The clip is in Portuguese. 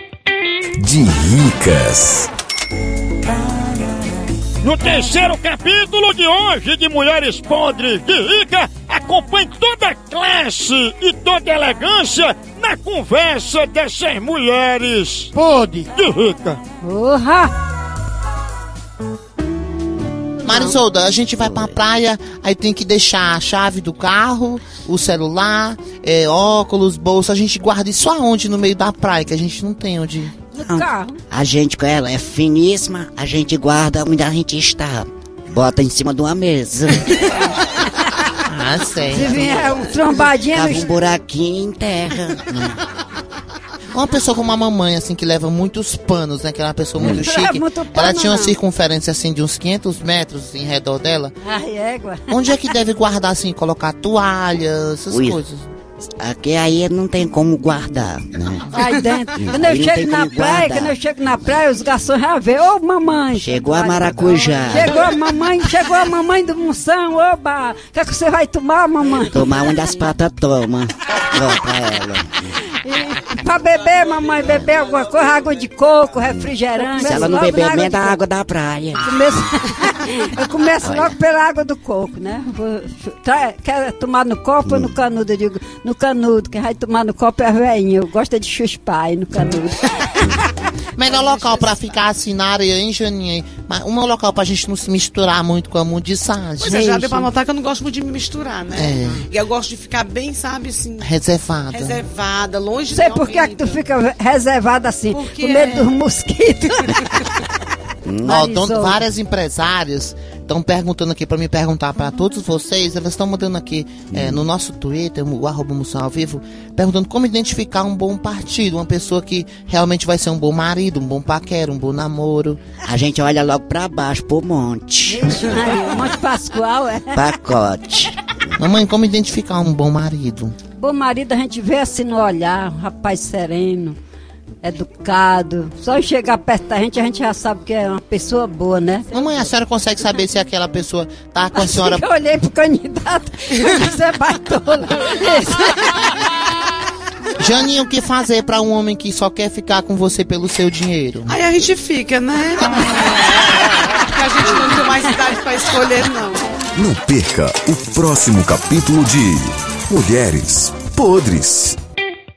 de ricas. No terceiro capítulo de hoje de Mulheres Podres de Rica, acompanhe toda a classe e toda a elegância na conversa dessas mulheres podres de rica. Porra! Marisolda, a gente vai pra praia, aí tem que deixar a chave do carro, o celular, é, óculos, bolsa. A gente guarda isso aonde no meio da praia, que a gente não tem onde. No carro. A gente, com ela é finíssima, a gente guarda onde a gente está. Bota em cima de uma mesa, Ah, Se sério. vier um trombadinha cava um no buraquinho em terra. Uma pessoa como a mamãe, assim, que leva muitos panos, né? Que é uma pessoa muito Leva chique. Hum. muito Ela pano, tinha uma não. circunferência, assim, de uns 500 metros assim, em redor dela. Ai, égua. Onde é que deve guardar, assim, colocar toalha, essas Ui. coisas? Aqui aí não tem como guardar, né? Aí dentro. Quando eu Aí não tem chego na como praia, guardar. quando eu chego na praia, os garçons já vê. Ô, mamãe. Chegou a Aí, maracujá. Chegou a mamãe, chegou a mamãe do Munção. Oba, o que, é que você vai tomar, mamãe? Tomar onde as patas toma. Ó, pra ela. E pra beber, mamãe, beber alguma coisa, água de coco, refrigerante. Se ela não Ah, Logo na beber água nem de da coco. água da praia. Começo- eu começo logo pela água do coco, né? Vou- tra- Quer tomar no copo ou no canudo? Eu digo, no canudo. Quem vai tomar no copo é a velhinha. Eu gosto é de chuspar aí no canudo. Melhor local pra ficar assim na areia, hein, Janinha? Mas um local pra gente não se misturar muito com a mundiçagem. Pois é, já deu pra notar que eu não gosto muito de me misturar, né? É. E eu gosto de ficar bem, sabe, assim, é. Reservada. reservada, longe Sei de por que é que tu fica reservado assim, Porque com medo é- dos mosquitos. Ó, Marisol. tão- várias empresárias estão perguntando aqui pra me perguntar pra todos vocês. Elas estão mandando aqui é, no nosso Twitter, o arroba Moção ao vivo, perguntando como identificar um bom partido, uma pessoa que realmente vai ser um bom marido, um bom paquero, um bom namoro. A gente olha logo pra baixo, pro monte. Aí, Monte Pascoal, é. Pacote. Mamãe, como identificar um bom marido? Bom marido a gente vê assim no olhar, um rapaz sereno, educado. Só em chegar perto da gente, a gente já sabe que é uma pessoa boa, né? Mamãe, a senhora consegue saber se aquela pessoa tá com a Assim senhora que eu olhei pro candidato, você é né? baitola. Janinho, o que fazer pra um homem que só quer ficar com você pelo seu dinheiro? Aí a gente fica, né? Porque a gente não tem mais idade pra escolher, não. Não perca o próximo capítulo de Mulheres podres